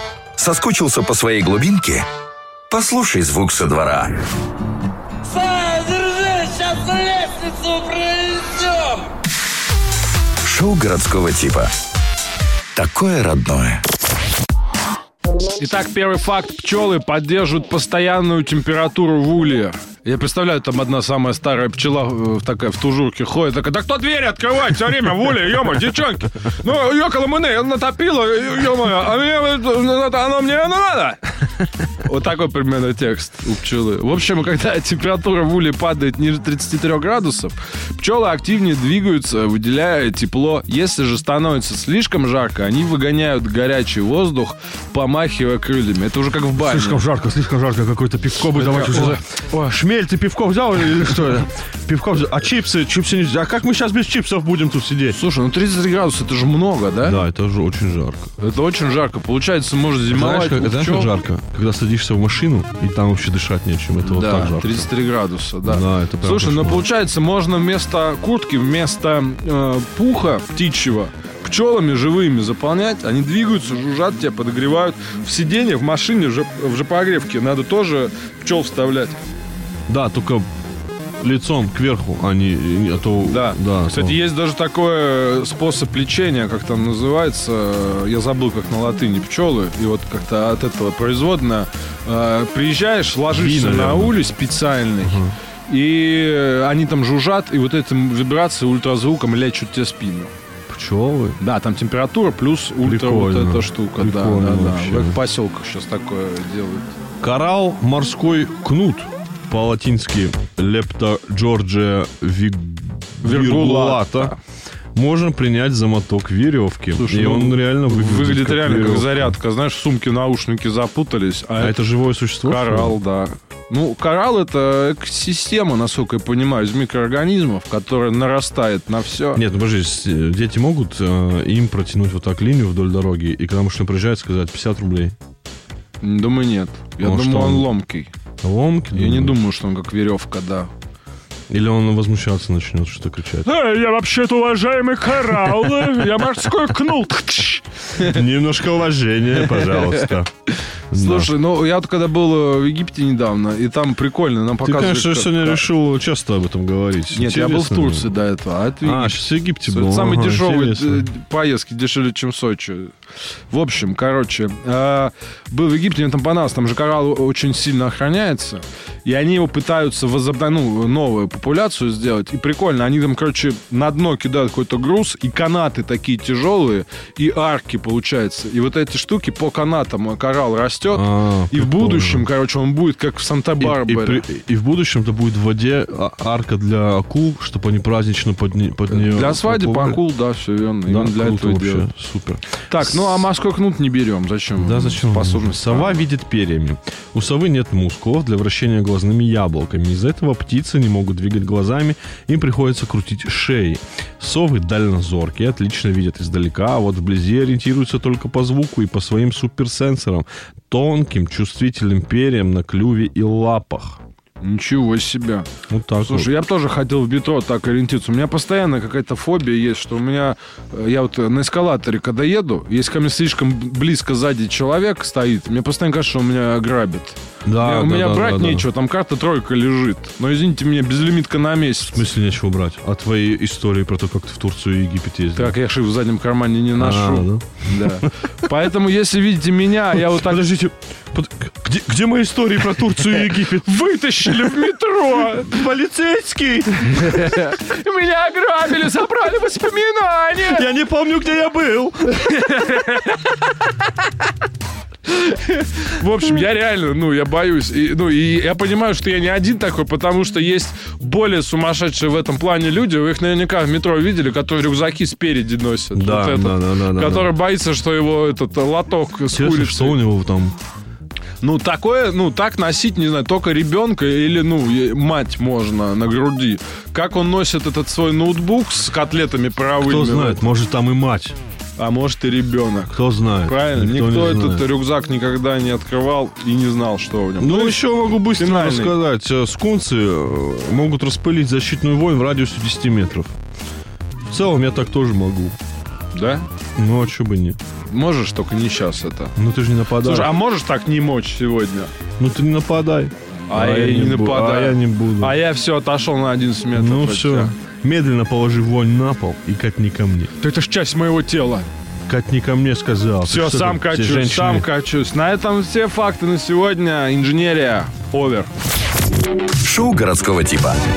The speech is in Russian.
Соскучился по своей глубинке? Послушай звук со двора. Саня, держи, сейчас лестницу проведем! Шоу городского типа. Такое родное. Итак, первый факт. Пчелы поддерживают постоянную температуру в улье. Я представляю, там одна самая старая пчела э, такая в тужурке ходит, такая, да кто двери открывает все время в улье, ё девчонки? Ну, ёкало мне натопило, ё а мне, оно мне не надо. Вот такой примерно текст у пчелы. В общем, когда температура в уле падает ниже 33 градусов, пчелы активнее двигаются, выделяя тепло. Если же становится слишком жарко, они выгоняют горячий воздух, помахивая крыльями. Это уже как в бане. Слишком жарко, слишком жарко. Какое-то пивко бы давайте уже. О, шмель, ты пивко взял или что? Пивко взял. А чипсы? Чипсы нельзя. А как мы сейчас без чипсов будем тут сидеть? Слушай, ну 33 градуса, это же много, да? Да, это же очень жарко. Это очень жарко. Получается, может зимовать Знаешь, как, знаешь, как жарко? Когда садишься в машину, и там вообще дышать нечем. Это вот да, так жарко. 33 градуса, да. Да, это прям Слушай, ну кошмар. получается, можно вместо куртки, вместо э, пуха птичьего пчелами живыми заполнять. Они двигаются, жужжат, тебя подогревают. В сиденье, в машине, в жеп- в жопогревке надо тоже пчел вставлять. Да, только лицом кверху, а не... А то, Да. да Кстати, то- есть даже такой э, способ лечения, как там называется, я забыл, как на латыни пчелы, и вот как-то от этого производно. Э, Приезжаешь, ложишься Ви, на улей специальный, и э, они там жужжат, и вот этим вибрацией, ультразвуком лечат тебе спину. Пчелы. Да, там температура плюс ультра вот Прикольно. эта штука. Да, Прикольно да, да. вообще. В поселках сейчас такое делают. Коралл морской кнут. По-латински лепта Джорджия виг... Виргулата. Можно принять за моток веревки. Слушай, и ну, он реально выглядит, Выглядит как реально как веревка. зарядка. Знаешь, в сумке наушники запутались, а, А это живое существо? Коралл, да. Ну, коралл это экосистема, насколько я понимаю, из микроорганизмов, которая нарастает на все. Нет, ну подожди, э, дети могут э, им протянуть вот так линию вдоль дороги, и когда машина проезжает, сказать 50 рублей. Думаю, нет. Я Ну, думаю, он он? ломкий. Ломки? Я не думаю. думаю, что он как веревка, да. Или он возмущаться начнет, что кричать. я вообще-то уважаемый коралл. Я морской кнут. Немножко уважения, пожалуйста. Слушай, ну я вот когда был э, в Египте недавно, и там прикольно, нам Ты, показывали... конечно, как- сегодня решил часто об этом говорить. Нет, я был в. Турции до этого. А, это А, сейчас в Египте Это был. Самые дешевые интересно. э, поездки, дешевле, чем Сочи. В общем, короче, э, был в Египте, мне там понравилось, там же коралл очень сильно охраняется, и они его пытаются возобновить, ну, новую популяцию сделать, и прикольно, они там, короче, на дно кидают какой-то груз, и канаты такие тяжелые, и арки, получается, и вот эти штуки по канатам коралл растет, А, и в прикольно. будущем, короче, он будет как в И, и Санта-Барбаре. при- и в будущем-то будет в воде а- арка для акул, чтобы они празднично под, не- под нее... Для свадеб акул, да, все верно. Да, Именно для круто этого и вообще, делают. супер. Так, ну а морской кнут не берем. Зачем? Да, зачем? Способность. Сова видит перьями. У совы нет мускулов для вращения глазными яблоками. Из-за этого птицы не могут двигать глазами, им приходится крутить шеи. Совы дальнозоркие, отлично видят издалека, а вот вблизи ориентируются только по звуку и по своим суперсенсорам, тонким чувствительным перьям на клюве и лапах. Ничего себе. Вот так Слушай, я бы тоже хотел в метро так ориентироваться. У меня постоянно какая-то фобия есть, что у меня... э, Я вот на эскалаторе, когда еду, если ко мне слишком близко сзади человек стоит, мне постоянно кажется, что он меня грабит. вот. Да, у да, меня да, брать да, да. нечего, там карта тройка лежит. Но, извините меня, безлимитка на месяц. В смысле нечего брать? А твои истории про то, как ты в Турцию и Египет ездил? Так, я шив в заднем кармане не А, ношу. да? Да. Поэтому, если видите меня, я вот так... Подождите, под- где, где мои истории про Турцию и Египет? Вытащили в метро! Полицейский! Меня ограбили, забрали воспоминания! Я не помню, где я был. В общем, я реально, ну, я боюсь. И, ну, и я понимаю, что я не один такой, потому что есть более сумасшедшие в этом плане люди. Вы их наверняка в метро видели, которые рюкзаки спереди носят. Да, Вот этот, да, да, да, да, Который боится, что его этот лоток с Интересно, курицей. что у него там? Ну, такое, ну, так носить, не знаю, только ребенка или, ну, мать можно на груди. Как он носит этот свой ноутбук с котлетами паровыми. Кто знает, может там и мать. А может и ребенок. Кто знает. Правильно, никто, не этот знает. рюкзак никогда не открывал и не знал, что в нем. Ну, еще могу быстро финальный. рассказать. Э, Скунсы э, могут распылить защитную вонь в радиусе 10 метров. В целом, я так тоже могу. Да? Ну, а что бы не. Можешь, только не сейчас это. Ну ты же не нападаешь. Слушай, а можешь так не мочь сегодня? Ну ты не нападай. А, я, не бу- нападаю. А я не буду. А я все, отошел на 11 метров. ну все. Медленно положи вонь на пол и катни ко мне. Да это ж часть моего тела. Катни ко мне, сказал. Ты Все, что сам качусь, женщины- сам качусь. На этом все факты на сегодня. Инженерия. Овер. Шоу городского типа.